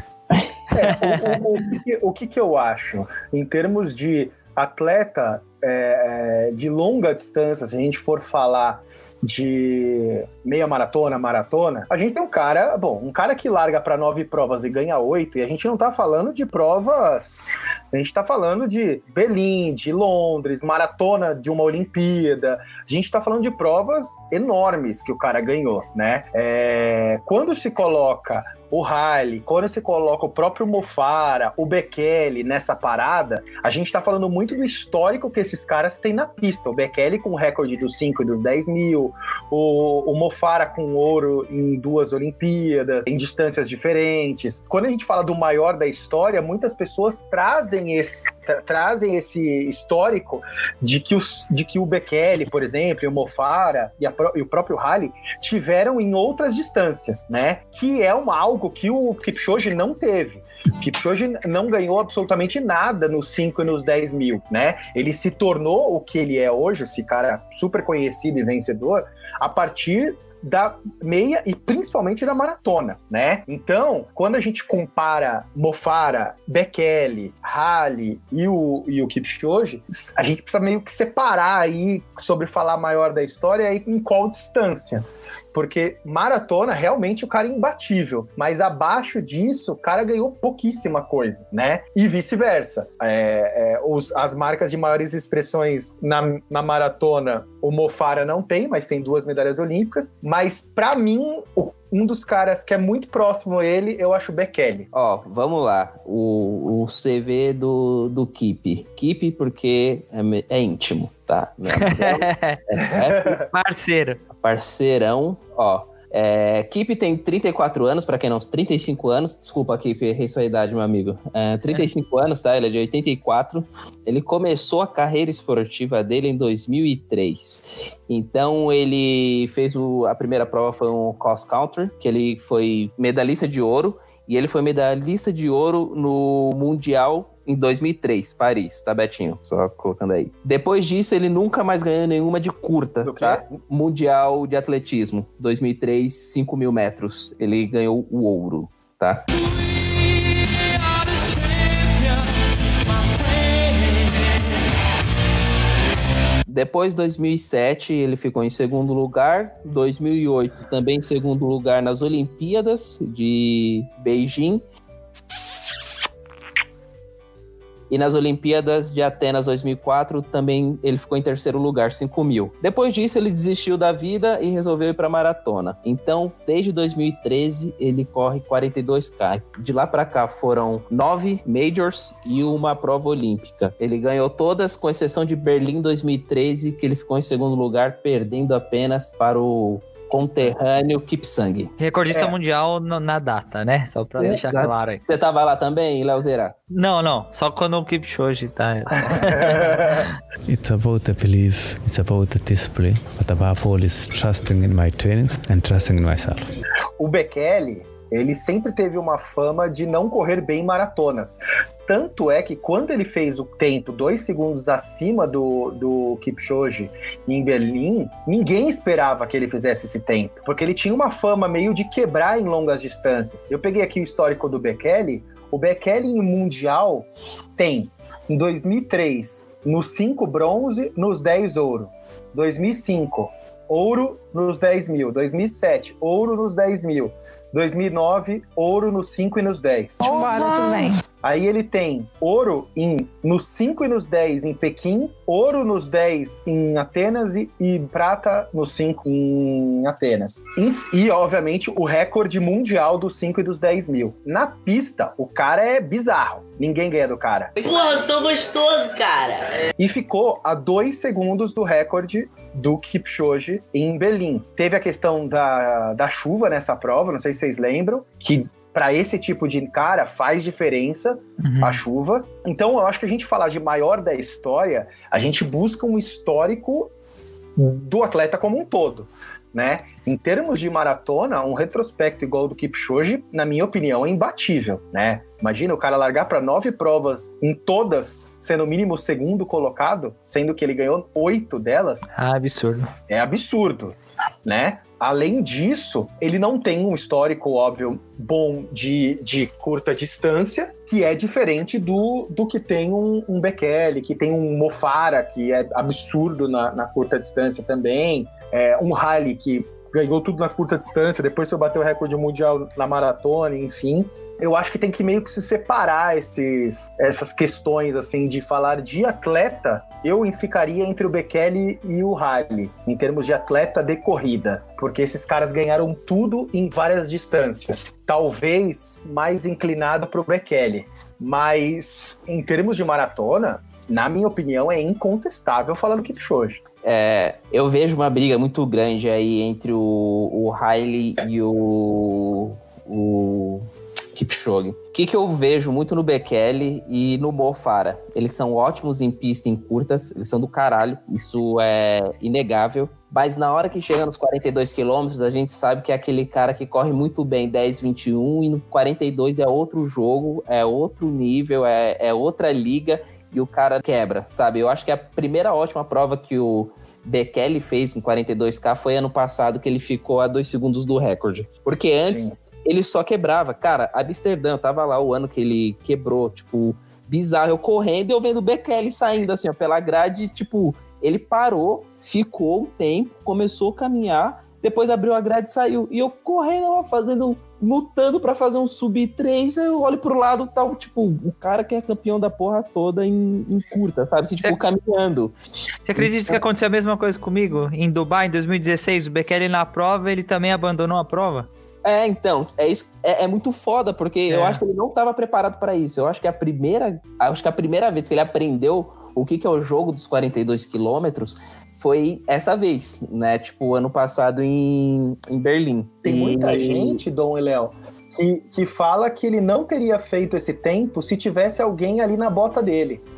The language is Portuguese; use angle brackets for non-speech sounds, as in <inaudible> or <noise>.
É, o, o, o, que, o, que, que, eu acho? Em termos de atleta é, é de longa distância, se a gente for falar de meia maratona, maratona, a gente tem um cara, bom, um cara que larga para nove provas e ganha oito, e a gente não tá falando de provas, a gente tá falando de Berlim, de Londres, maratona de uma Olimpíada, a gente tá falando de provas enormes que o cara ganhou, né? É, quando se coloca o Haile, quando você coloca o próprio Mofara, o Bekele nessa parada, a gente tá falando muito do histórico que esses caras têm na pista. O Bekele com o recorde dos 5 e dos 10 mil, o, o Mofara com ouro em duas Olimpíadas, em distâncias diferentes. Quando a gente fala do maior da história, muitas pessoas trazem esse, tra trazem esse histórico de que, os, de que o Bekele, por exemplo, e o Mofara e, e o próprio Haile tiveram em outras distâncias, né? Que é algo que o Kipchoge não teve. Kipchoge não ganhou absolutamente nada nos 5 e nos 10 mil, né? Ele se tornou o que ele é hoje, esse cara super conhecido e vencedor, a partir da meia e principalmente da maratona, né? Então, quando a gente compara Mofara, Bekele, Hali e o, e o Kipchoge, a gente precisa meio que separar aí sobre falar maior da história e em qual distância. Porque maratona, realmente o cara é imbatível, mas abaixo disso, o cara ganhou pouquíssima coisa, né? E vice-versa. É, é, as marcas de maiores expressões na, na maratona, o Mofara não tem, mas tem duas medalhas olímpicas. Mas para mim, um dos caras que é muito próximo a ele, eu acho o Bekele. Ó, vamos lá. O, o CV do, do Keep. Keep porque é, é íntimo, tá? <laughs> É, é, parceiro. Parceirão, ó. É, Kip tem 34 anos, para quem não, 35 anos. Desculpa, Kip, errei sua idade, meu amigo. É, 35 é. anos, tá? Ele é de 84. Ele começou a carreira esportiva dele em 2003. Então, ele fez o, a primeira prova foi um cross country, que ele foi medalhista de ouro. E ele foi medalhista de ouro no Mundial em 2003, Paris, tá, Betinho? Só colocando aí. Depois disso, ele nunca mais ganhou nenhuma de curta, Do tá? Mundial de Atletismo, 2003, 5 mil metros. Ele ganhou o ouro, tá? Depois, 2007, ele ficou em segundo lugar. 2008, também em segundo lugar nas Olimpíadas de Beijing. E nas Olimpíadas de Atenas 2004 também ele ficou em terceiro lugar, 5 mil. Depois disso ele desistiu da vida e resolveu ir para maratona. Então, desde 2013 ele corre 42k. De lá para cá foram nove majors e uma prova olímpica. Ele ganhou todas, com exceção de Berlim 2013, que ele ficou em segundo lugar, perdendo apenas para o conterrâneo Kipsang. Recordista é. mundial na data, né? Só pra Exato. deixar claro aí. Você tava lá também, Leozeira? Não, não. Só quando o Kipchoge tá. <laughs> it's about the belief, it's about the discipline, but above all is trusting in my trainings and trusting in myself. O Bekele, ele sempre teve uma fama de não correr bem maratonas. Tanto é que quando ele fez o tempo dois segundos acima do, do Kipchoge em Berlim, ninguém esperava que ele fizesse esse tempo, porque ele tinha uma fama meio de quebrar em longas distâncias. Eu peguei aqui o histórico do Bekele. O Bekele em Mundial tem, em 2003, nos 5 bronze, nos 10 ouro. 2005, ouro nos 10 mil. 2007, ouro nos 10 mil. 2009, ouro nos 5 e nos 10. Bora também. Aí ele tem ouro em, nos 5 e nos 10 em Pequim, ouro nos 10 em Atenas e, e prata nos 5 em Atenas. E, e, obviamente, o recorde mundial dos 5 e dos 10 mil. Na pista, o cara é bizarro. Ninguém ganha do cara. Pô, eu sou gostoso, cara. E ficou a 2 segundos do recorde do Kipchoge em Berlim. Teve a questão da, da chuva nessa prova, não sei se vocês lembram, que para esse tipo de cara faz diferença uhum. a chuva. Então eu acho que a gente falar de maior da história, a gente busca um histórico do atleta como um todo. Né? Em termos de maratona, um retrospecto igual do Kipchoge, na minha opinião, é imbatível, né? Imagina o cara largar para nove provas em todas sendo o mínimo segundo colocado, sendo que ele ganhou oito delas. Ah, absurdo. É absurdo, né? Além disso, ele não tem um histórico, óbvio, bom de, de curta distância, que é diferente do, do que tem um, um Bekele, que tem um Mofara, que é absurdo na, na curta distância também, é, um Rally que ganhou tudo na curta distância, depois foi bater o recorde mundial na maratona, enfim. Eu acho que tem que meio que se separar esses, essas questões, assim, de falar de atleta. Eu ficaria entre o Bekele e o Haile, em termos de atleta de corrida, porque esses caras ganharam tudo em várias distâncias. Talvez mais inclinado para o Bekele, mas em termos de maratona, na minha opinião, é incontestável falando Kipchoge. É, eu vejo uma briga muito grande aí entre o, o Haile e o, o Kipchoge. O que, que eu vejo muito no Bekele e no Mofara? Eles são ótimos em pista em curtas, eles são do caralho, isso é inegável. Mas na hora que chega nos 42 quilômetros, a gente sabe que é aquele cara que corre muito bem 10, 21 e no 42 é outro jogo, é outro nível, é, é outra liga e o cara quebra, sabe? Eu acho que a primeira ótima prova que o Bekele fez em 42K foi ano passado, que ele ficou a dois segundos do recorde. Porque antes Sim. Ele só quebrava. Cara, Amsterdã, tava lá o ano que ele quebrou, tipo, bizarro. Eu correndo e eu vendo o Bekele saindo assim, ó, pela grade, tipo, ele parou, ficou um tempo, começou a caminhar, depois abriu a grade e saiu. E eu correndo lá, fazendo lutando para fazer um sub 3, eu olho pro lado tal, tipo, o cara que é campeão da porra toda em, em curta, sabe? Assim, tipo, Você... caminhando. Você acredita então... que aconteceu a mesma coisa comigo? Em Dubai, em 2016, o Bekele na prova, ele também abandonou a prova? É, então, é, isso, é, é muito foda, porque é. eu acho que ele não estava preparado para isso. Eu acho que a primeira, acho que a primeira vez que ele aprendeu o que, que é o jogo dos 42 quilômetros foi essa vez, né? Tipo, ano passado em, em Berlim. Tem e... muita gente, Dom e Léo, que, que fala que ele não teria feito esse tempo se tivesse alguém ali na bota dele.